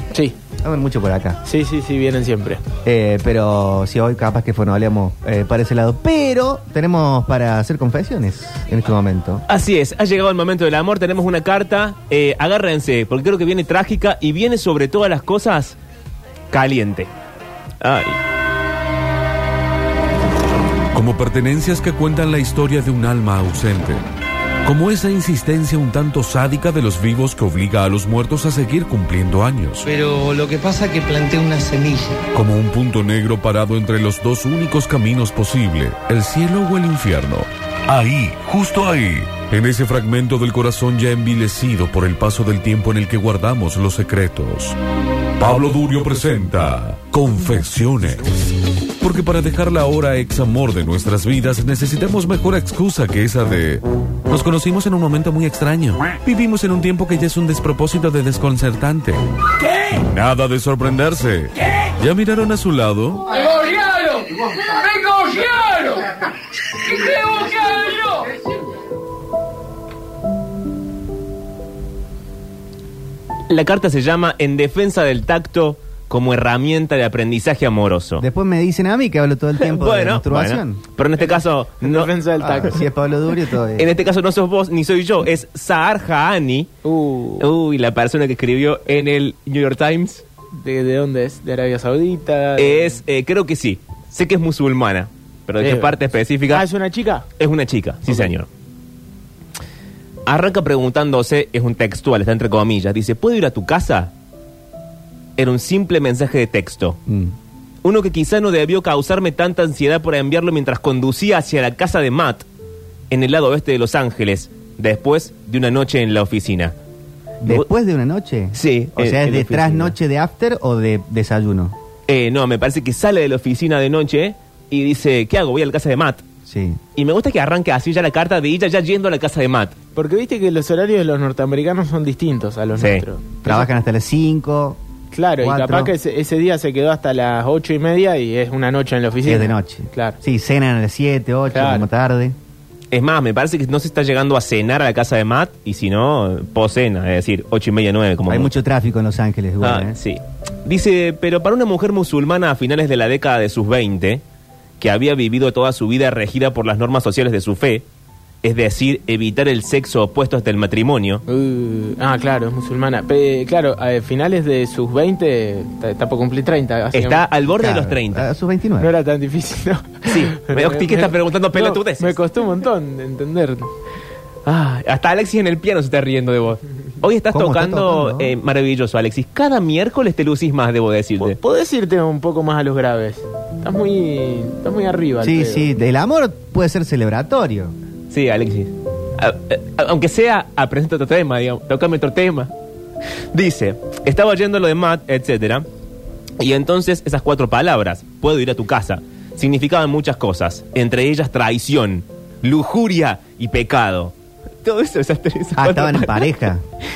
Sí, Vienen mucho por acá. sí, sí, sí, vienen siempre. Eh, pero si hoy capaz que fue, no hablamos eh, para ese lado. Pero tenemos para hacer confesiones en este momento. Así es, ha llegado el momento del amor, tenemos una carta, eh, agárrense, porque creo que viene trágica y viene sobre todas las cosas caliente. Ay. como pertenencias que cuentan la historia de un alma ausente, como esa insistencia un tanto sádica de los vivos que obliga a los muertos a seguir cumpliendo años, Pero lo que pasa es que planté una semilla. como un punto negro parado entre los dos únicos caminos posible, el cielo o el infierno. Ahí, justo ahí, en ese fragmento del corazón ya envilecido por el paso del tiempo en el que guardamos los secretos. Pablo Durio presenta Confesiones. Porque para dejar la hora ex amor de nuestras vidas necesitamos mejor excusa que esa de nos conocimos en un momento muy extraño. Vivimos en un tiempo que ya es un despropósito de desconcertante. ¿Qué? Nada de sorprenderse. ¿Ya miraron a su lado? La carta se llama En defensa del tacto como herramienta de aprendizaje amoroso. Después me dicen a mí que hablo todo el tiempo de masturbación. bueno, pero en este caso no, Defensa del Ah, taco. si es Pablo Durio, todo es- en este caso no sos vos ni soy yo, es Saar Haani, Uh, uy, la persona que escribió en el New York Times. ¿de, de dónde es? ¿De Arabia Saudita? De- Es, eh, creo que sí. Sé que es musulmana, pero de qué Eh, parte específica. Eh. Ah, es una chica. Es una chica, sí señor. Arranca preguntándose, es un textual, está entre comillas, dice, ¿puedo ir a tu casa? Era un simple mensaje de texto. Mm. Uno que quizá no debió causarme tanta ansiedad por enviarlo mientras conducía hacia la casa de Matt, en el lado oeste de Los Ángeles, después de una noche en la oficina. ¿Después de una noche? Sí, O eh, sea, ¿es en la de oficina. trasnoche de after o de desayuno? Eh, no, me parece que sale de la oficina de noche y dice, ¿qué hago? Voy a la casa de Matt. Sí. Y me gusta que arranque así ya la carta de ella ya yendo a la casa de Matt. Porque viste que los horarios de los norteamericanos son distintos a los Sí. nuestros. Trabajan hasta las 5. Claro, y capaz que ese, ese día se quedó hasta las ocho y media y es una noche en la oficina. Es de noche. Claro. Sí, cenan a las 7, 8, Claro. como tarde. Es más, me parece que no se está llegando a cenar a la casa de Matt y si no, poscena, es decir, ocho y media, nueve. Eh, Como Hay mucho tráfico en Los Ángeles, igual, Ah, ¿eh? Sí. Dice, pero para una mujer musulmana a finales de la década de sus 20, que había vivido toda su vida regida por las normas sociales de su fe, es decir, evitar el sexo opuesto hasta el matrimonio, Uh, ah, claro, es musulmana. Pe- claro, a finales de sus 20, está, está por cumplir 30. así que está al borde de Claro, los 30. A sus No 29. era tan difícil, ¿no? Sí, me- Octi, ¿qué estás preguntando no, pelotudeces? Me costó un montón de entender. Ah, hasta Alexis en el piano se está riendo de vos. Hoy estás ¿Cómo está tocando, tocando? eh, maravilloso, Alexis. Cada miércoles te lucís más, debo decirte. Podés irte un poco más a los graves. Estás muy, estás muy arriba. Sí, Alfredo. sí, el amor puede ser celebratorio. Sí, Alexis. A- eh, a- aunque sea, aprende otro tema, digamos. Tócame otro tema. Dice, estaba oyendo lo de Matt, etcétera. Y entonces esas cuatro palabras, puedo ir a tu casa, significaban muchas cosas. Entre ellas traición, lujuria y pecado. Todo eso, esas tres. esas Ah, cuatro estaban en palabras. pareja.